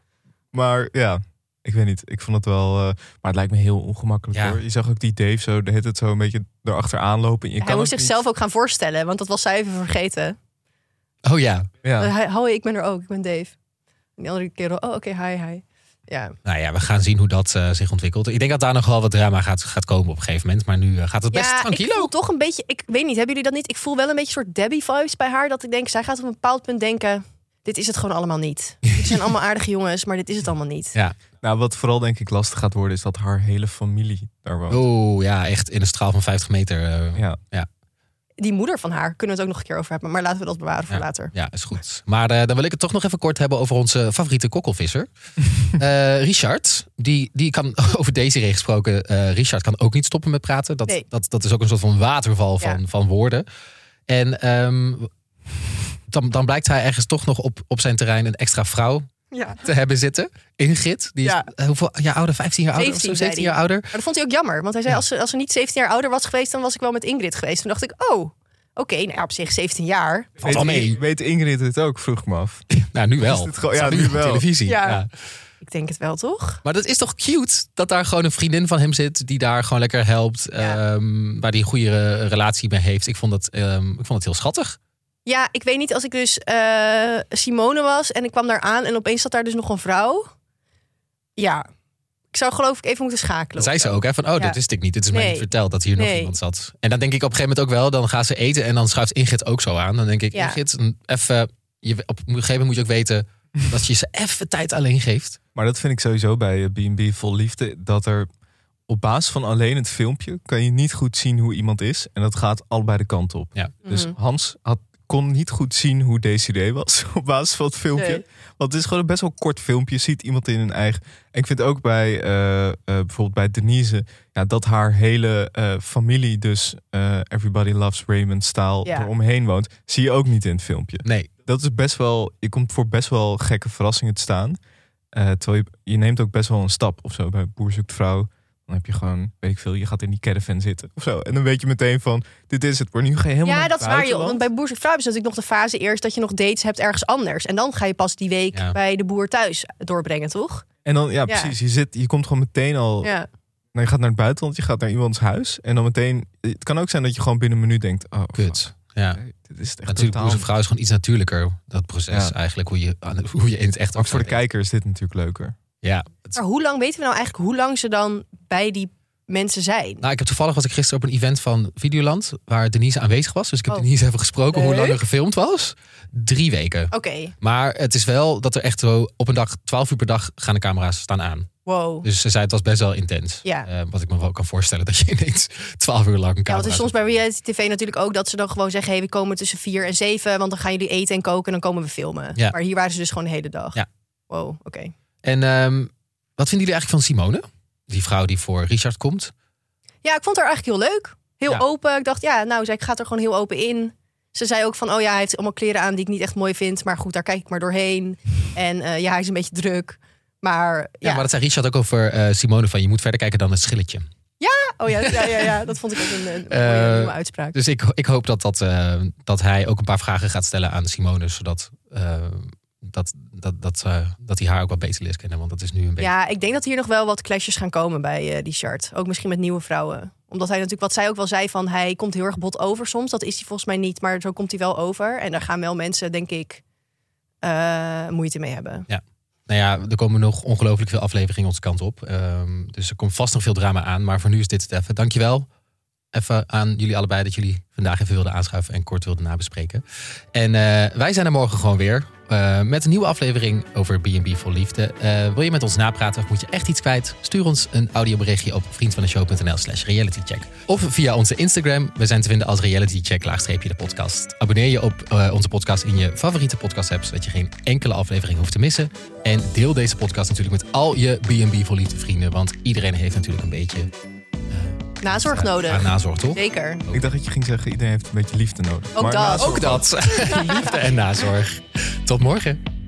Maar ja, ik weet niet. Ik vond het wel, eh, maar het lijkt me heel ongemakkelijk Ja. hoor. Je zag ook die Dave zo, de het het zo een beetje erachteraan lopen. En Je hij kan moest ook zichzelf ook gaan voorstellen, want dat was zij even vergeten. Oh ja, niet- Ja. Eh, Hi, hoi, ik ben er ook, ik ben Dave. En die andere kerel, oh oké, hi, hi. Ja, nou ja, we gaan zien hoe dat eh, zich ontwikkelt. Ik denk dat daar nog wel wat drama gaat, gaat komen op een gegeven moment. Maar nu eh, gaat het best ja ik tranquilo. voel toch een beetje, ik weet niet, hebben jullie dat niet? Ik voel wel een beetje een soort Debbie-vibes bij haar. Dat ik denk, zij gaat op een bepaald punt denken, dit is het gewoon allemaal niet. Dit zijn allemaal aardige jongens, maar dit is het allemaal niet. Ja. Nou, wat vooral denk ik lastig gaat worden, is dat haar hele familie daar woont. Oh ja, echt in een straal van 50 meter. eh, Ja. Die moeder van haar kunnen we het ook nog een keer over hebben. Maar laten we dat bewaren voor Ja. later. Ja, is goed. Maar eh, dan wil ik het toch nog even kort hebben over onze favoriete kokkelvisser. Eh, Richard, die, die kan, over deze regen gesproken, eh, Richard kan ook niet stoppen met praten. Dat, Nee. dat, dat is ook een soort van waterval van, Ja. van woorden. En ehm, dan, dan blijkt hij ergens toch nog op, op zijn terrein een extra vrouw Ja. Maar te hebben zitten. Ingrid, die is Ja. eh, hoeveel jaar ouder? 15 jaar ouder? of zo? 17 zei 17 jaar ouder? dat vond hij ook jammer. Want hij zei, Ja. als, ze, als ze niet 17 jaar ouder was geweest, dan was ik wel met Ingrid geweest. Toen dacht ik, oh, oké, nou ja, op zich 17 jaar. Valt al Weet- mee. Weet Ingrid het ook, vroeg ik me af. Nou, nu wel. Is dit gewoon- ja, Staat nu op wel. televisie. Ja. ja. Ik denk het wel, toch? Maar dat is toch cute dat daar gewoon een vriendin van hem zit die daar gewoon lekker helpt, Ja. ehm, waar die een goede eh, relatie mee heeft. Ik vond dat, ehm, ik vond het heel schattig. Ja, ik weet niet, als ik dus eh, Simone was en ik kwam daar aan en opeens zat daar dus nog een vrouw. Ja, ik zou geloof ik even moeten schakelen. Dat zei ze ook, hè? Van, oh, Ja. dat wist ik niet. Dit is mij Nee. niet verteld dat hier nog Nee. iemand zat. En dan denk ik op een gegeven moment ook wel, dan gaan ze eten en dan schuift Ingrid ook zo aan. Dan denk ik, Ja. Ingrid, een- even, je, op een gegeven moment moet je ook weten dat je ze even tijd alleen geeft. Maar dat vind ik sowieso bij eh, B&B vol liefde. Dat er op basis van alleen het filmpje kan je niet goed zien hoe iemand is. En dat gaat allebei de kant op. Ja. Dus Mhm. Hans had, kon niet goed zien hoe DCD was op basis van het filmpje. Nee. Want het is gewoon een best wel kort filmpje. Je ziet iemand in een eigen... En ik vind ook bij eh, eh, bijvoorbeeld bij Denise... Ja, dat haar hele eh, familie dus eh, Everybody Loves Raymond staal Ja. eromheen woont. Zie je ook niet in het filmpje Nee, dat is best wel. Je komt voor best wel gekke verrassingen te staan. Eh, terwijl je, je neemt ook best wel een stap of zo. Bij Boer zoekt vrouw. Dan heb je gewoon, weet ik veel, je gaat in die caravan zitten of zo. En dan weet je meteen van, dit is het. Maar nu ga je helemaal Ja, naar dat is waar. Joh. Want buitenland. bij Boer zoekt vrouw is natuurlijk nog de fase eerst dat je nog dates hebt ergens anders. En dan ga je pas die week Ja. bij de boer thuis doorbrengen, toch? En dan, ja, Ja. precies. Je, zit, je komt gewoon meteen al... Ja. Nou, je gaat naar het buitenland, je gaat naar iemands huis. En dan meteen... Het kan ook zijn dat je gewoon binnen een minuut denkt... Oh, kut. Ja. fuck, dit is het echt Natuurlijk, totaal... boerse vrouw is gewoon iets natuurlijker. Dat proces Ja. eigenlijk, hoe je, aan- hoe je in het echt Ook voor de afstaat. kijker is dit natuurlijk leuker. Ja. het- Maar hoe lang weten we nou eigenlijk hoe lang ze dan bij die mensen zijn? Nou, ik heb toevallig was ik gisteren op een event van Videoland waar Denise aanwezig was. Dus ik heb Oh. Denise even gesproken hoe lang er Leuk. gefilmd was. Drie weken. Oké, Maar het is wel dat er echt zo op een dag, twaalf uur per dag, gaan de camera's staan aan. wow. Dus ze zei het was best wel intens. Ja. Eh, wat ik me wel kan voorstellen dat je ineens twaalf uur lang een Ja, want camera... het is soms bij reality tv natuurlijk ook dat ze dan gewoon zeggen... hé, we komen tussen vier en zeven, want dan gaan jullie eten en koken... en dan komen we filmen. Ja. Maar hier waren ze dus gewoon de hele dag. Ja. Wow, oké. En ehm, wat vinden jullie eigenlijk van Simone? Die vrouw die voor Richard komt. Ja, ik vond haar eigenlijk heel leuk. Heel Ja. open. Ik dacht, ja, nou, zij gaat er gewoon heel open in. Ze zei ook van, oh ja, hij heeft allemaal kleren aan die ik niet echt mooi vind. Maar goed, daar kijk ik maar doorheen. En eh, ja, hij is een beetje druk. Maar ja, Ja, maar dat zei Richard ook over eh, Simone van je moet verder kijken dan het schilletje. oh ja, ja, ja, ja, dat vond ik ook een, een Eh, mooie nieuwe uitspraak. Dus ik, ik hoop dat, dat, eh, dat hij ook een paar vragen gaat stellen aan Simone. Zodat eh, dat, dat, dat, eh, dat hij haar ook wat beter leert kennen. Want dat is nu een beetje... Ja, ik denk dat hier nog wel wat clashes gaan komen bij eh, Richard. Ook misschien met nieuwe vrouwen. Omdat hij natuurlijk, wat zij ook wel zei, van hij komt heel erg bot over soms. Dat is hij volgens mij niet, maar zo komt hij wel over. En daar gaan wel mensen, denk ik, eh, moeite mee hebben. Nou ja, er komen nog ongelooflijk veel afleveringen onze kant op. Ehm, dus er komt vast nog veel drama aan. Maar voor nu is dit het even. Dankjewel even aan jullie allebei dat jullie vandaag even wilden aanschuiven. En kort wilden nabespreken. En eh, wij zijn er morgen gewoon weer. eh, met een nieuwe aflevering over B&B voor Liefde. Eh, wil je met ons napraten of moet je echt iets kwijt? Stuur ons een audioberichtje op vriendvandeshow.nl slash realitycheck. Of via onze Instagram. We zijn te vinden als realitycheck laagstreepje de podcast. Abonneer je op eh, onze podcast in je favoriete podcast app... zodat je geen enkele aflevering hoeft te missen. En deel deze podcast natuurlijk met al je B&B voor Liefde vrienden. Want iedereen heeft natuurlijk een beetje Nazorg eh, nodig. aan nazorg, toch? Zeker. Ik dacht dat je ging zeggen, iedereen heeft een beetje liefde nodig. Ook dat. naast- Ook dat. Liefde en nazorg. Tot morgen.